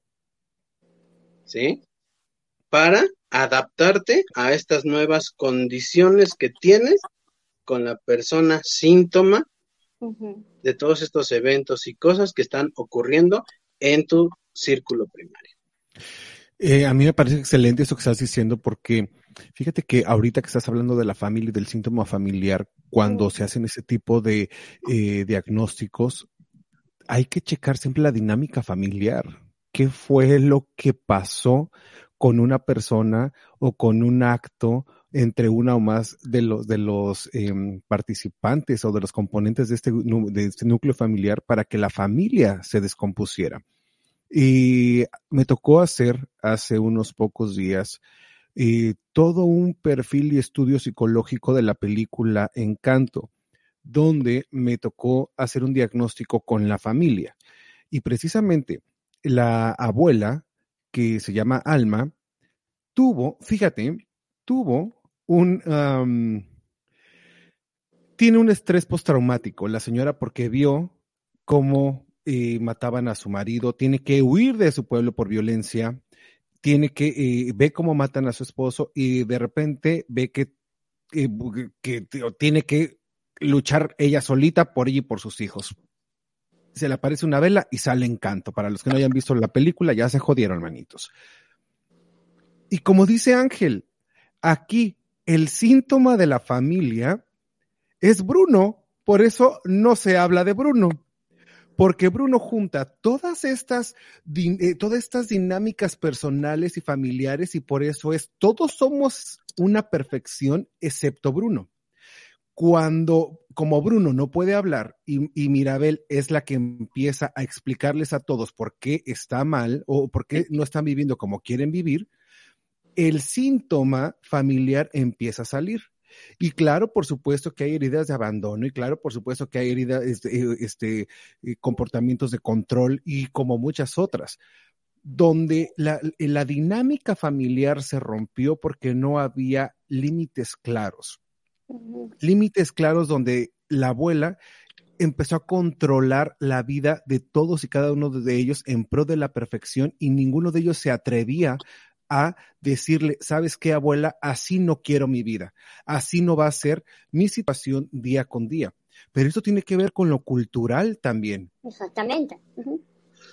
¿sí? Para adaptarte a estas nuevas condiciones que tienes con la persona síntoma de todos estos eventos y cosas que están ocurriendo en tu círculo primario. Eh, a mí me parece excelente eso que estás diciendo porque fíjate que ahorita que estás hablando de la familia y del síntoma familiar, cuando se hacen ese tipo de eh, diagnósticos, hay que checar siempre la dinámica familiar. ¿Qué fue lo que pasó con una persona o con un acto entre una o más de los, de los eh, participantes o de los componentes de este, de este núcleo familiar para que la familia se descompusiera? Y me tocó hacer hace unos pocos días todo un perfil y estudio psicológico de la película Encanto, donde me tocó hacer un diagnóstico con la familia. Y precisamente la abuela, que se llama Alma, tuvo, fíjate, tuvo un... Tiene un estrés postraumático, la señora, porque vio cómo eh, mataban a su marido, tiene que huir de su pueblo por violencia, tiene que, eh, ve cómo matan a su esposo y de repente ve que, eh, que tiene que luchar ella solita por ella y por sus hijos. Se le aparece una vela y sale encanto. Para los que no hayan visto la película, ya se jodieron, manitos. Y como dice Ángel, aquí el síntoma de la familia es Bruno, por eso no se habla de Bruno porque Bruno junta todas estas, eh, todas estas dinámicas personales y familiares y por eso es, todos somos una perfección excepto Bruno. Cuando, como Bruno no puede hablar y, y, Mirabel es la que empieza a explicarles a todos por qué está mal o por qué no están viviendo como quieren vivir, el síntoma familiar empieza a salir. Y claro, por supuesto que hay heridas de abandono y claro, por supuesto que hay heridas, este, este eh, comportamientos de control y como muchas otras, donde la, la dinámica familiar se rompió porque no había límites claros. Límites claros donde la abuela empezó a controlar la vida de todos y cada uno de ellos en pro de la perfección y ninguno de ellos se atrevía a decirle, sabes qué, abuela, así no quiero mi vida, así no va a ser mi situación día con día. Pero eso tiene que ver con lo cultural también. Exactamente.